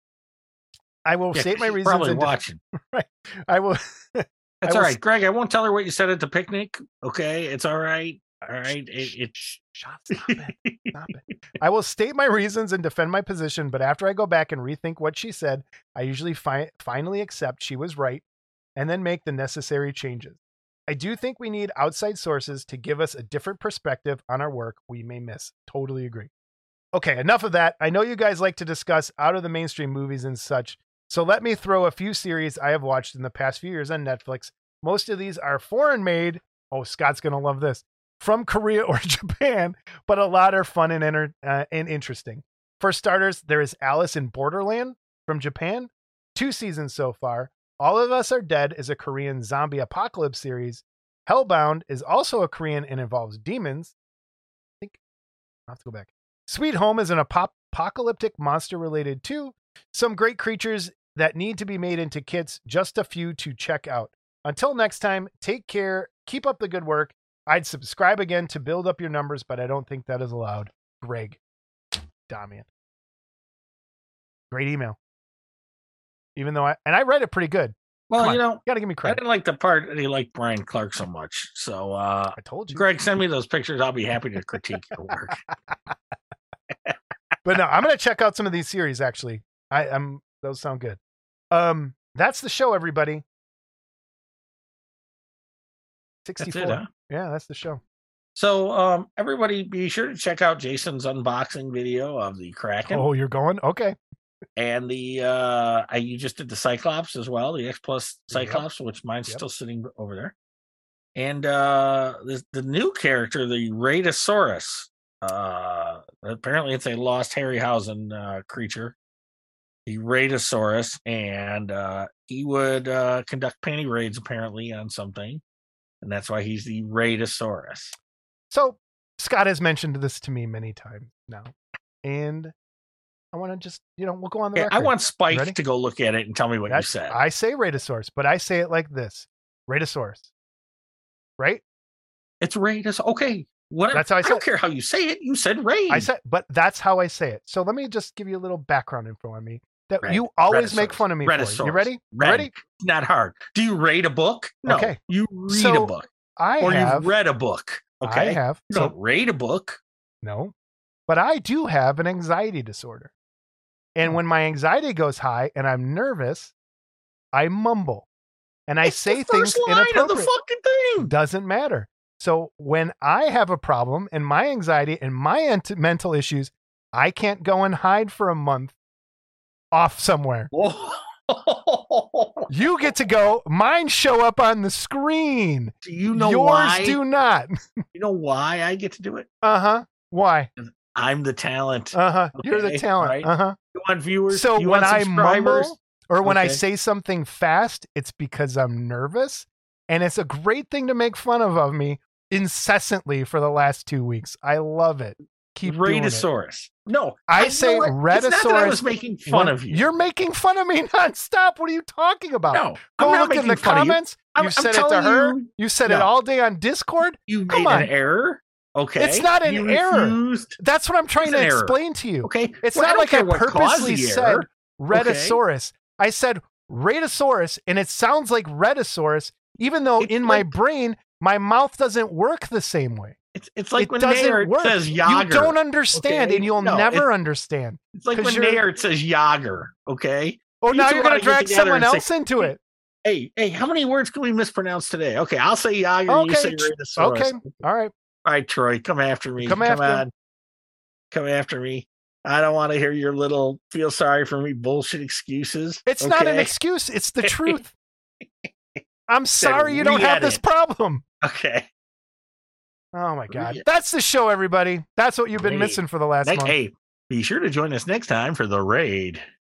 I will Yeah, state my reasons. Probably and def- watching. right. I will. That's will all right, Greg. I won't tell her what you said at the picnic. Okay, it's all right. All right. It, it's Stop it. Stop it. I will state my reasons and defend my position, but after I go back and rethink what she said, I usually fi- finally accept she was right and then make the necessary changes. I do think we need outside sources to give us a different perspective on our work we may miss. Totally agree. Okay, enough of that. I know you guys like to discuss out of the mainstream movies and such, so let me throw a few series I have watched in the past few years on Netflix. Most of these are foreign made. Oh, Scott's going to love this from Korea or Japan, but a lot are fun and uh, and interesting. For starters, there is Alice in Borderland from Japan, two seasons so far. All of Us Are Dead is a Korean zombie apocalypse series. Hellbound is also a Korean and involves demons. I think I'll have to go back. Sweet Home is an apop- apocalyptic monster related to some great creatures that need to be made into kits, just a few to check out. Until next time, take care, keep up the good work. I'd subscribe again to build up your numbers, but I don't think that is allowed. Greg Damian. Great email. Even though I and I read it pretty good. well, you know, You gotta give me credit. I didn't like the part that he liked Brian Clark so much. So, uh, I told you. Greg, send me those pictures. I'll be happy to critique your work. But no, I'm gonna check out some of these series actually. I I'm those sound good. Um that's the show, everybody. That's 64. it, huh? Yeah, that's the show. So, um, everybody, be sure to check out Jason's unboxing video of the Kraken Oh, you're going? Okay. And the uh, I, you just did the Cyclops as well, the X Plus Yep. Cyclops, which mine's Yep. still sitting over there, and uh, the the new character, the Radosaurus. Uh, apparently, it's a lost Harryhausen uh, creature, the Radosaurus, and uh, he would uh, conduct panty raids apparently on something, and that's why he's the Radosaurus. So Scott has mentioned this to me many times now. And I want to just, you know, we'll go on the Yeah, record. I want Spike to go look at it and tell me what That's- you said. I say Radosaurus, but I say it like this. Radosaurus. Right? It's Raiders. Okay. Whatever. That's how I I don't said- care how you say it. You said Raid. I said but that's how I say it. So let me just give you a little background info on me that Red- you always make fun of me for. You Redosaurus. ready? Red. Ready? Not hard. Do you rate a book? No. Okay. You read So, a book. I Or have you've read a book. Okay. I have. You So don't rate a book. no. But I do have an anxiety disorder. And when my anxiety goes high and I'm nervous, I mumble and I It's say things first line of the inappropriate. fucking thing. Doesn't matter. So when I have a problem and my anxiety and my ent- mental issues, I can't go and hide for a month off somewhere. You get to go. Mine show up on the screen. do you know why? Yours why? do not. You know why I get to do it? Uh huh. Why? I'm the talent. Uh huh. You're the talent. right. Uh huh. You want viewers? So you when I mumble or when I say something fast, it's because I'm nervous, and it's a great thing to make fun of of me incessantly for the last two weeks. I love it. Keep. Radisaurus. No, I you say know what? It's not I was making fun When- of you. You're making fun of me nonstop. What are you talking about? no, Go I'm not look in the you. comments. You, I'm- I'm said it to her. you- You, said it all day on Discord. You Come made on. an error. Okay, It's not an You error. refused. That's what I'm trying It's to an error. explain to you. Okay, It's Well, not don't like I care what caused purposely said error. Rhedosaurus. I said Rhedosaurus, and it sounds like Rhedosaurus, even though It's in my brain, my mouth doesn't work the same way. It's it's like it when doesn't Nayert work. says You don't understand, okay? and you'll No, never understand. It's like when you're- Nayert says Yager. Okay. Oh, You now you're going to drag someone and say- else into it. Hey, hey, how many words can we mispronounce today? Okay, I'll say Yager. You Okay, say tr- Okay. All right. All right, Troy, come after me. Come Come, after. on. Come after me. I don't want to hear your little feel sorry for me bullshit excuses. It's not an excuse. It's the truth. I'm sorry you don't have this problem. Okay. Oh my God. That's the show, everybody. That's what you've been Hey, missing for the last Next, month. hey, be sure to join us next time for the raid.